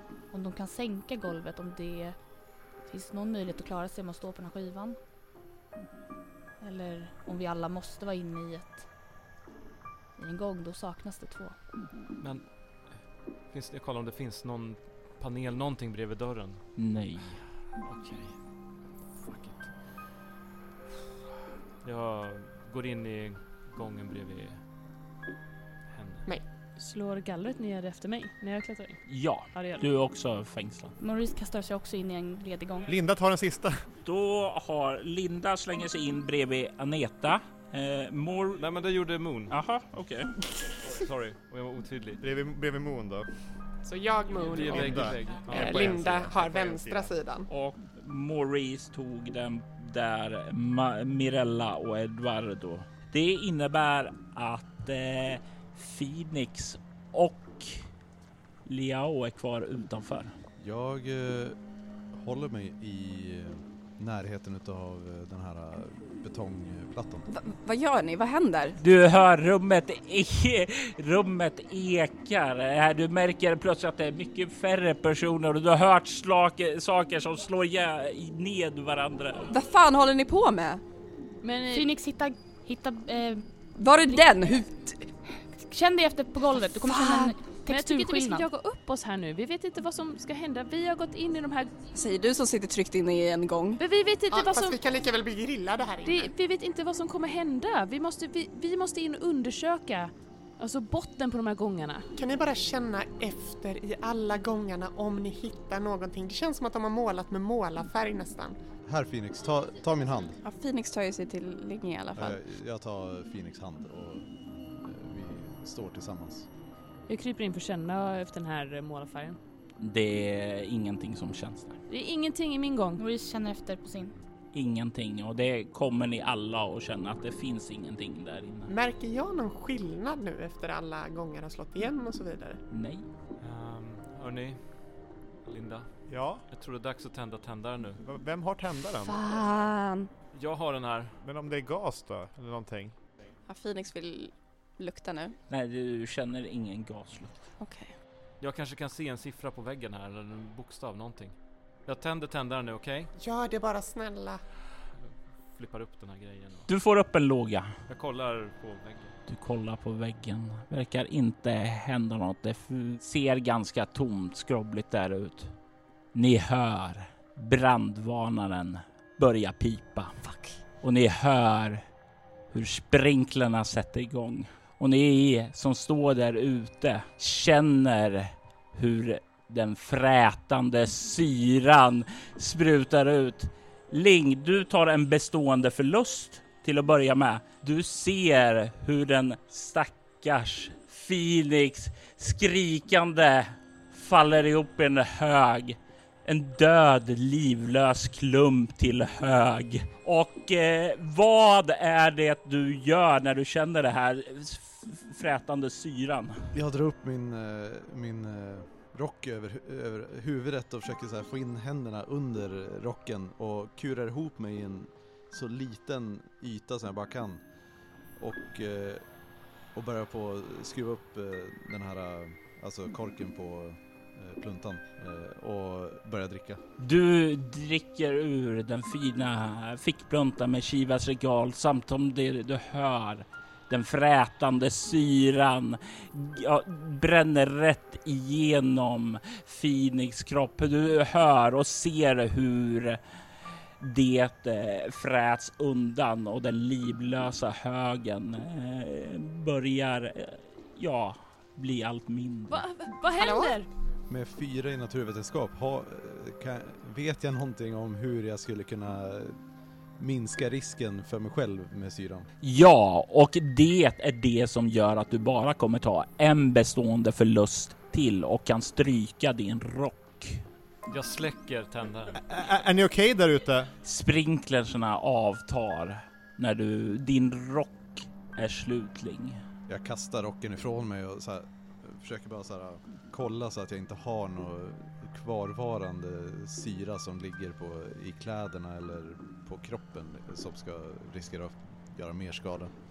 om de kan sänka golvet, om det finns någon möjlighet att klara sig om att stå på den här skivan. Eller om vi alla måste vara inne i ett i en gång, då saknas det två. Men finns, jag kollar om det finns någon panel, någonting bredvid dörren. Nej. Okej. Fuck it. Jag går in i gången bredvid henne. Nej. Slår gallret ner efter mig när jag klättrar in? Ja, det gör det. du är också fängslad. Maurice kastar sig också in i en ledig gång. Linda tar den sista. Då har Linda slänger sig in bredvid Aneta. Eh, Mor... Nej men det gjorde Moon. Aha, okej. Sorry, om jag var otydlig. Bredvid, bredvid Moon då. Så jag, Moon Det är vägg och i vägg. Ja. eh, På en Linda sida. har På en vänstra sidan. Och Maurice tog den där Ma- Mirella och Eduardo. Det innebär att eh, Phoenix och Liao är kvar utanför. Jag eh, håller mig i eh, närheten utav eh, den här eh, betongplattan. Vad gör ni? Vad händer? Du hör rummet, e- rummet ekar. Eh, Du märker plötsligt att det är mycket färre personer och du har hört slak- saker som slår jä- ned varandra. Vad fan håller ni på med? eh, Men, Phoenix hitta, hitta... Eh, Var är den? Hur... känn dig efter på golvet, du kommer känna en Men jag tycker inte vi ska texturskillnad. jaga upp oss här nu. Vi vet inte vad som ska hända. Vi har gått in i de här... Säger du som sitter tryckt inne i en gång. Men vi vet inte Ja, vad fast som... vi kan lika väl bli grillade här inne. Det, vi vet inte vad som kommer hända. Vi måste, vi, vi måste in och undersöka alltså botten på de här gångarna. Kan ni bara känna efter i alla gångarna om ni hittar någonting? Det känns som att de har målat med målarfärg nästan. Här Phoenix, ta, ta min hand. Ja, Phoenix tar ju sig till Linnea i alla fall. Eh, jag tar Phoenix hand och eh, vi står tillsammans. Jag kryper in för att känna efter den här eh, målarfärgen. Det är ingenting som känns där. Det är ingenting i min gång. Maurice känner efter på sin. Ingenting och det kommer ni alla att känna att det finns ingenting där inne. Märker jag någon skillnad nu efter alla gånger har slått igen och så vidare? Nej. Um, hörni, Linda. Ja? Jag tror det är dags att tända tändaren nu. V- Vem har tändaren? Fan. Jag har den här. Men om det är gas då? Eller någonting? Ja, Phoenix vill lukta nu. Nej, du känner ingen gaslukt. Okej. Jag kanske kan se en siffra på väggen här eller en bokstav, någonting. Jag tänder tändaren nu, okej? Gör det bara snälla. Flippar upp den här grejen. och- Du får upp en låga. Jag kollar på väggen. Du kollar på väggen. Verkar inte hända något. Det f- ser ganska tomt, skrovligt där ut. Ni hör brandvarnaren börja pipa. Och ni hör hur sprinklerna sätter igång. Och ni som står där ute känner hur den frätande syran sprutar ut. Ling, du tar en bestående förlust till att börja med. Du ser hur den stackars Phoenix skrikande faller ihop i en hög. En död, livlös klump till hög. Och eh, vad är det du gör när du känner det här f- frätande syran? Jag drar upp min, eh, min eh, rock över, hu- över huvudet och försöker så här få in händerna under rocken och kurar ihop mig i en så liten yta som jag bara kan. Och, eh, och börjar på att skruva upp eh, den här, eh, alltså korken på eh, pluntan eh, och börjar dricka. Du dricker ur den fina fickpluntan med Chivas regal samtidigt du hör den frätande syran ja, bränner rätt igenom Phoenix kropp. Du hör och ser hur det eh, fräts undan och den livlösa högen eh, börjar, eh, ja, bli allt mindre. Va, vad händer? Med fyra i naturvetenskap, ha, eh, kan, vet jag någonting om hur jag skulle kunna minska risken för mig själv med syran? Ja, och det är det som gör att du bara kommer ta en bestående förlust till och kan stryka din rock. Jag släcker tändaren. Ä- är ni okej där ute? Sprinklerserna avtar när du, din rock är slutling. Jag kastar rocken ifrån mig och så här, försöker bara så här, kolla så att jag inte har någon kvarvarande syra som ligger på, i kläderna eller på kroppen som ska riskera att göra mer skada.